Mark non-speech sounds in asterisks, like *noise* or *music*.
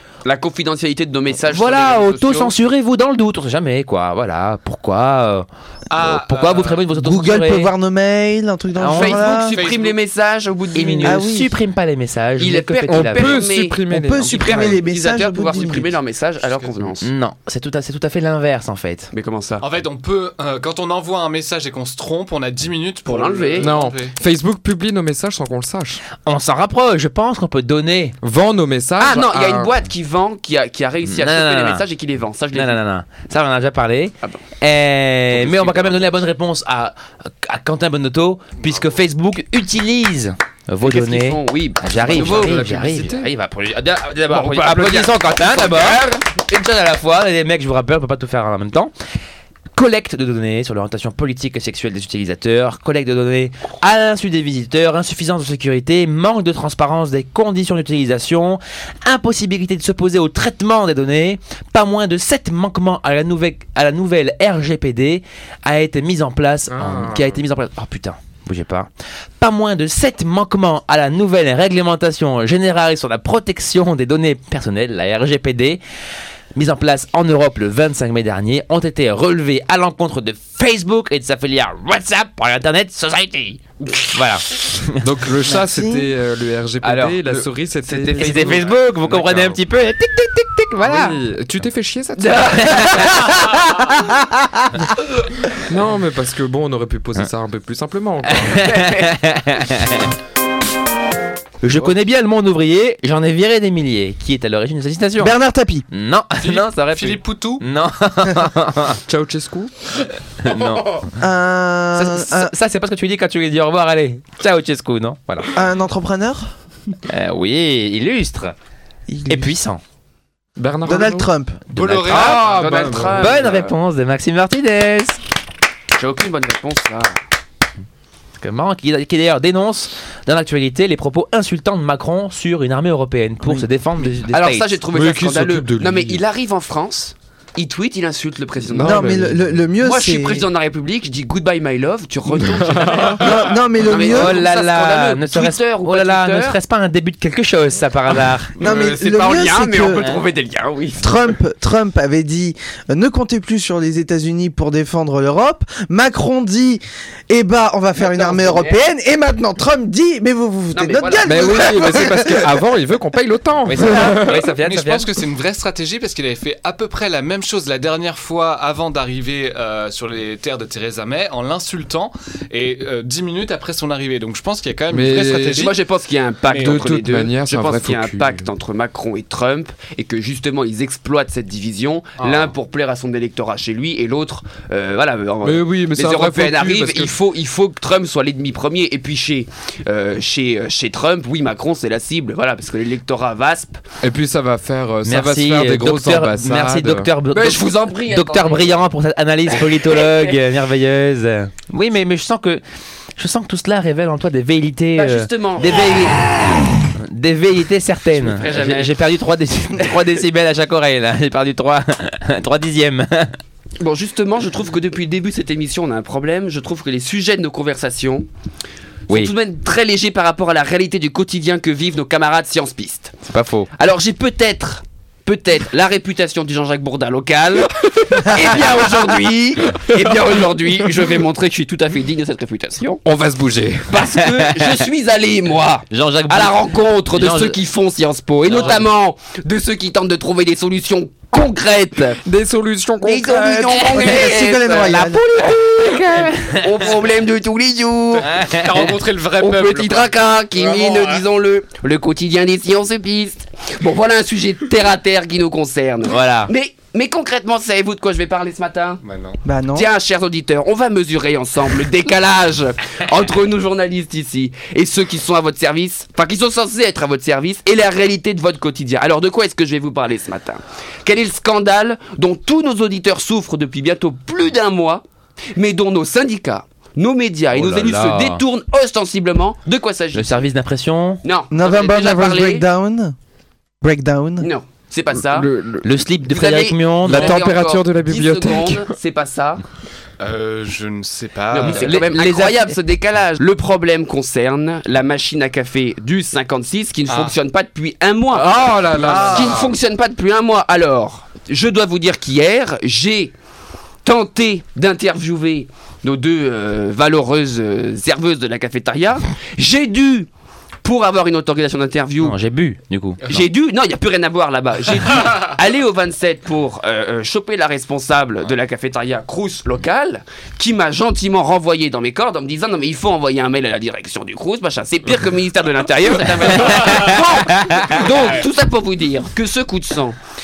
La confidentialité de nos messages. Voilà, sur les réseaux sociaux. auto-censurez-vous dans le doute, on sait jamais quoi. Voilà, pourquoi euh, Ah, euh, Pourquoi euh, vous fermez vos auto Google peut voir nos mails, un truc dans Ah, le on- genre. là. Facebook supprime Facebook. les messages au bout de 10 Il ne minutes. Ah oui. supprime pas les messages. Il mais est que per- fait-il on avec On peut Permet- supprimer on les peut noms. supprimer les messages Utilisateurs au bout de pouvoir 10 supprimer minutes. leurs messages à leur Jusqu'à convenance. Non, c'est tout, à- c'est tout à fait l'inverse en fait. Mais comment ça En fait, on peut, euh, quand on envoie un message et qu'on se trompe, on a 10 minutes pour Pour l'enlever. le- Non, l'enlever. Facebook publie nos messages sans qu'on le sache. On s'en rapproche, je pense qu'on peut donner. Vend nos messages. Ah non, il y a à- une boîte qui vend, qui a, qui a réussi à Non, non, choper non. les messages et qui les vend. Ça, je l'ai Non, non, vu. non, non. Ça, on en a déjà parlé. Ah bon. Euh, Faut mais on va discuter. quand même donner la bonne réponse à, à Quentin Bonotto, puisque Facebook utilise vos Qu'est-ce qu'ils données. font Oui, bah, Ah, J'arrive, Bravo, j'arrive, la j'arrive, publicité. j'arrive. à pour lui- D'ab- D'abord, Bon, on peut applaudissons Quentin, d'abord. Une chose à la fois. Les mecs, je vous rappelle, on peut pas tout faire en même temps. Collecte de données sur l'orientation politique et sexuelle des utilisateurs, collecte de données à l'insu des visiteurs, insuffisance de sécurité, manque de transparence des conditions d'utilisation, impossibilité de s'opposer au traitement des données, pas moins de 7 manquements à la nouvelle, à la nouvelle RGPD a été mise en place, en- Ah. qui a été mise en place. Oh putain, bougez pas pas moins de 7 manquements à la nouvelle réglementation générale sur la protection des données personnelles, la RGPD, mise en place en Europe le 25 mai dernier, ont été relevés à l'encontre de Facebook et de sa filière WhatsApp pour l'Internet Society. voilà. Donc le chat Merci. c'était euh, le RGPD, Alors, la le- souris c'était Et C'était Facebook, vous comprenez un D'accord. petit peu Tic, tic, tic, tic, voilà. Oui, Tu *laughs* t'es fait chier cette *laughs* semaine Non mais parce que bon on aurait pu poser ça un peu plus simplement. *laughs* quoi. Je connais bien le monde ouvrier, j'en ai viré des milliers. Qui est à l'origine de cette citation Bernard Tapie. Non, *laughs* Philippe, non, ça aurait pu. Philippe Poutou. Non, *laughs* Ceausescu non. Un, Ça, ça- ça, c'est pas ce que tu dis quand tu lui dis au revoir, allez. Ciao, Cescu, non Voilà. un- un entrepreneur Euh, oui, illustre Il- et puissant. Bernard Donald Arnault Trump. Bolloré. Ah, bah, Donald bah, Trump. Bonne réponse de Maxime Martinez. J'ai aucune bonne réponse là. Comment qui, qui d'ailleurs dénonce dans l'actualité les propos insultants de Macron sur une armée européenne pour se défendre des, des Alors States. ça, j'ai trouvé Mais ça qui scandaleux. s'occupe de lui Non mais il arrive en France, il tweet, il insulte le président. Non, Non, mais mais- le, le- le mieux Moi, je c'est. suis président de la République, je dis goodbye my love, tu retournes. chez ta mère. Non, non, mais le Non, mais- mieux. Oh trouve là ça là, scandaleux. ne serait-ce Twitter ou oh là pas là, ne Twitter serait-ce pas un début de quelque chose, ça par hasard *laughs* Non, mais Euh, c'est le pas en mieux, lien, c'est mais que- on peut trouver des liens, oui. Trump, Trump avait dit euh, ne comptez plus sur les États-Unis pour défendre l'Europe. Macron dit eh bah on va faire une Maintenant, armée c'est vrai. européenne. Et maintenant Trump dit mais vous vous foutez Non, de mais notre voilà. gueule. Mais vous- oui mais c'est parce *laughs* qu'avant il veut qu'on paye l'OTAN. Oui, ça oui, ça vient, Mais ça je vient. pense que c'est une vraie stratégie parce qu'il avait fait à peu près la même chose la dernière fois avant d'arriver euh, sur les terres de Theresa May en l'insultant et euh, dix minutes après son arrivée. Donc je pense qu'il y a quand même Mais- une vraie Et stratégie. Moi, je pense qu'il y a un pacte De entre les toute deux. manière, c'est je un pense vrai qu'il y a un faux cul. pacte entre Macron et Trump et que justement ils exploitent cette division, Ah. l'un pour plaire à son électorat chez lui et l'autre, euh, voilà. en- Mais oui mais les c'est un vrai faux Européennes cul, arrivent, parce que- il, faut, il faut que Trump soit l'ennemi premier. Et puis chez, euh, chez, euh, chez Trump, oui, Macron, c'est la cible, voilà, parce que l'électorat VASP. Et puis ça va faire euh, ça va se Merci, faire des euh, grosses docteur, ambassades. merci docteur, Bo- Mais je vous en prie. docteur attendez. brillant pour cette analyse politologue euh, merveilleuse. Oui, mais, mais je sens que Je sens que tout cela révèle en toi des velléités. Bah, euh, justement. des, velléi- des velléités certaines. Je le ferai jamais. J'ai- J'ai perdu 3, décibels à chaque oreille là. J'ai perdu *laughs* 3, dixièmes. Bon, justement, je trouve que depuis le début de cette émission, on a un problème. Je trouve que les sujets de nos conversations sont Oui. tout de même très légers par rapport à la réalité du quotidien que vivent nos camarades Science Piste. C'est pas faux. Alors, j'ai peut-être. Peut-être la réputation du Jean-Jacques *laughs* Bourdin local. et bien aujourd'hui, et bien aujourd'hui, je vais montrer que je suis tout à fait digne de cette réputation On va se bouger. parce que je suis allé moi Jean-Jacques à la rencontre de Jean- ceux qui font Sciences Po et notamment de ceux qui tentent de trouver des solutions concrètes Des solutions Des concrètes. *laughs* solutions C'est concrètes Ségolène Royal. aux problèmes de tous les jours T'as rencontré le vrai aux peuple. petits tracas qui Vraiment, minent, hein. disons-le, le quotidien des sciences pistes. Bon, voilà un sujet terre à terre qui nous concerne. Voilà. Mais, mais concrètement, savez-vous de quoi je vais parler ce matin Bah non. Bah non. Tiens, chers auditeurs, on va mesurer ensemble le décalage *laughs* entre nous journalistes ici et ceux qui sont à votre service, enfin qui sont censés être à votre service, et la réalité de votre quotidien. Alors de quoi est-ce que je vais vous parler ce matin Quel est le scandale dont tous nos auditeurs souffrent depuis bientôt plus d'un mois, mais dont nos syndicats, nos médias et Oh nos là élus là. se détournent ostensiblement De quoi Le s'agit-il service d'impression. Non, j'en ai November déjà Never parlé. Breakdown. Breakdown. Non, c'est pas ça. Le- le- Ah. Le slip de Vous Frédéric avez- Mion. vous La avez température encore de la 10 bibliothèque. secondes, C'est *laughs* pas ça. Euh, je ne sais Non, pas. mais Ah c'est Les- quand même les incroyable ce décalage. Le problème concerne la machine à café du 56 qui ne Ah. fonctionne pas depuis un mois. Oh là là. Ah. Qui ne fonctionne pas depuis un mois. Alors, je dois vous dire qu'hier, j'ai tenté d'interviewer nos deux euh, valeureuses euh, serveuses de la cafétéria. J'ai dû, pour avoir une autorisation d'interview, Non, j'ai bu du coup. j'ai dû, non, il n'y a plus rien à voir là-bas. J'ai dû *laughs* aller au 27 pour euh, euh, choper la responsable de la cafétéria Crous locale, qui m'a gentiment renvoyé dans mes cordes en me disant non mais il faut envoyer un mail à la direction du Crous, machin. C'est pire que le ministère de l'Intérieur. *laughs* cette affaire. Bon. *laughs* donc tout ça pour vous dire que ce coup de sang.